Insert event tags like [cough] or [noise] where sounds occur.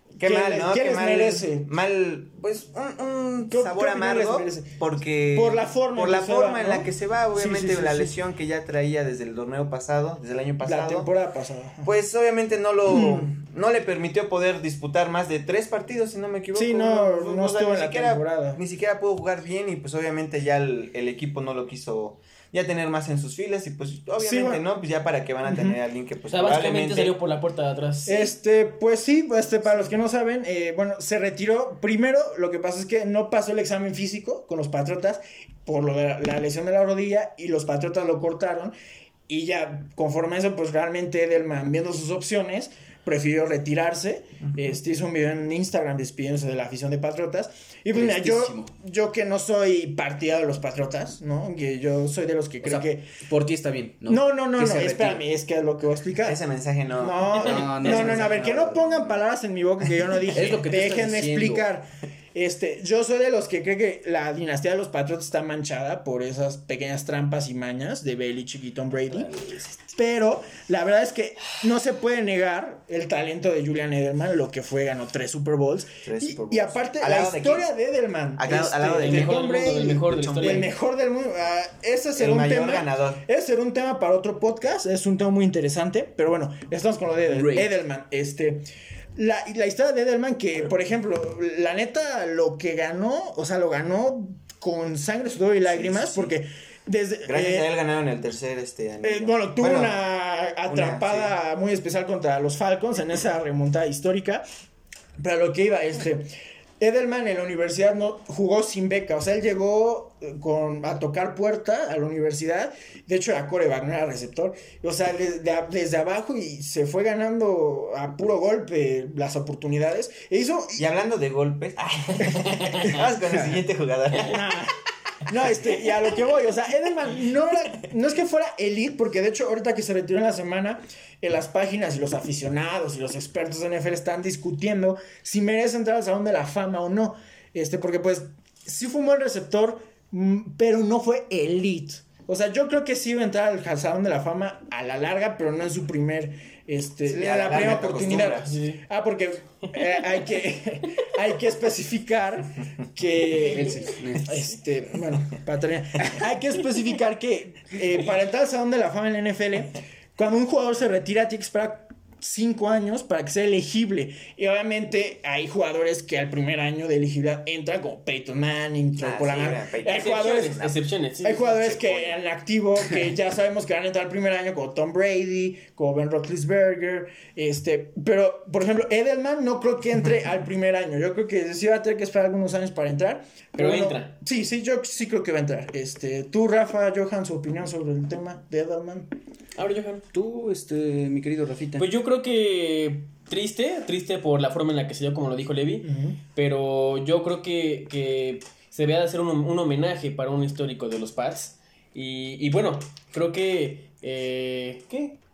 Qué ¿Qué mal, ¿no? qué Qué les mal, merece? Mal, pues un, un ¿Qué- sabor qué amargo. Porque. Por la forma Por en la que se forma va, en ¿no? la que se va, obviamente, sí, sí, la sí. lesión que ya traía desde el torneo pasado, desde el año La pasado. temporada pasada. Pues obviamente no lo Mm. no le permitió poder disputar más de tres partidos, si no me equivoco. Sí, no, no o sea, estuvo en la siquiera, temporada. Ni siquiera pudo jugar bien y pues obviamente ya el, el equipo no lo quiso ya tener más en sus filas y pues obviamente bueno. no, pues ya para que van a tener a alguien que O pues sea, básicamente probablemente salió por la puerta de atrás. Este, pues sí, este, para los que no saben, eh, bueno, se retiró. Primero, lo que pasa es que no pasó el examen físico con los Patriotas por lo de la, la lesión de la rodilla y los Patriotas lo cortaron. Y ya, conforme a eso, pues realmente Edelman, viendo sus opciones, prefirió retirarse. Este hizo un video en Instagram despidiéndose de la afición de Patriotas. Y pues mira, yo, yo que no soy partidario de los Patriotas, ¿no? Que yo soy de los que O creo sea, que. por ti está bien, ¿no? No, no, no, no, espérame, es que es lo que voy a explicar. ese mensaje no. No, [laughs] no, No, no, no, a ver, que no pongan palabras en mi boca que yo no [laughs] dije. Es lo que Déjenme diciendo. explicar. Este, yo soy de los que cree que la dinastía de los Patriots está manchada por esas pequeñas trampas y mañas de Belichick y Tom Brady. Pero la verdad es que no se puede negar el talento de Julian Edelman, lo que fue, ganó tres Super Bowls. Tres y, Super Bowls. y aparte, ¿Al la de historia de Edelman. Al lado- al lado de mejor Tom del Brady, mejor de la Tom historia. el mejor del mundo. ah, ese será El un mayor tema. ganador. Ese será un tema para otro podcast. Es un tema muy interesante. Pero bueno, estamos con lo de Edel- Great. Edelman. Este. La, la historia de Edelman, que por ejemplo, la neta, lo que ganó, o sea, lo ganó con sangre, sudor y lágrimas, porque desde. Gracias eh, a él ganaron el tercer este eh, bueno, tuvo Bueno, una atrapada muy especial contra los Falcons en esa remontada histórica. Pero lo que iba, este. Edelman en la universidad no jugó sin beca, o sea, él llegó eh, con, a tocar puerta a la universidad, de hecho era coreback, no era receptor, o sea, desde, desde abajo y se fue ganando a puro golpe las oportunidades, e hizo, Y hablando de golpes, [laughs] vamos con el siguiente jugador. [laughs] No, este, y a lo que voy, o sea, Edelman no no es que fuera elite, porque de hecho ahorita que se retiró en la semana, en las páginas y los aficionados y los expertos de NFL están discutiendo si merece entrar al Salón de la Fama o no. Este, porque pues sí fue un buen receptor, mm, pero no fue elite. O sea, yo creo que sí iba a entrar al Salón de la Fama a la larga, pero no en su primer, este, Sí, la, a la primera oportunidad. Ah, porque eh, hay que, [laughs] hay que especificar que este, bueno, para terminar, hay que especificar que eh, para entrar al Salón de la Fama en la NFL, cuando un jugador se retira, tiene que esperar cinco años para que sea elegible. Y obviamente hay jugadores que al primer año de elegibilidad entran como Peyton Manning, Ah, sí, mira, Peyton. Hay jugadores, Excepciones, sí. hay jugadores que en activo que [laughs] ya sabemos que van a entrar el primer año como Tom Brady, como Ben Roethlisberger, este, pero por ejemplo Edelman no creo que entre al [laughs] primer año. Yo creo que sí va a tener que esperar algunos años para entrar. Pero bueno, entra. Sí, sí, yo sí creo que va a entrar. Este, tú Rafa, Johan, su opinión sobre el tema de Edelman. Ahora, Johan. Tú, este, mi querido Rafita. Pues yo creo que triste, triste por la forma en la que se dio, como lo dijo Levi, pero yo creo que, que se debe de hacer un, un homenaje para un histórico de los Pats. Y, y bueno, creo que... Eh, ¿Qué?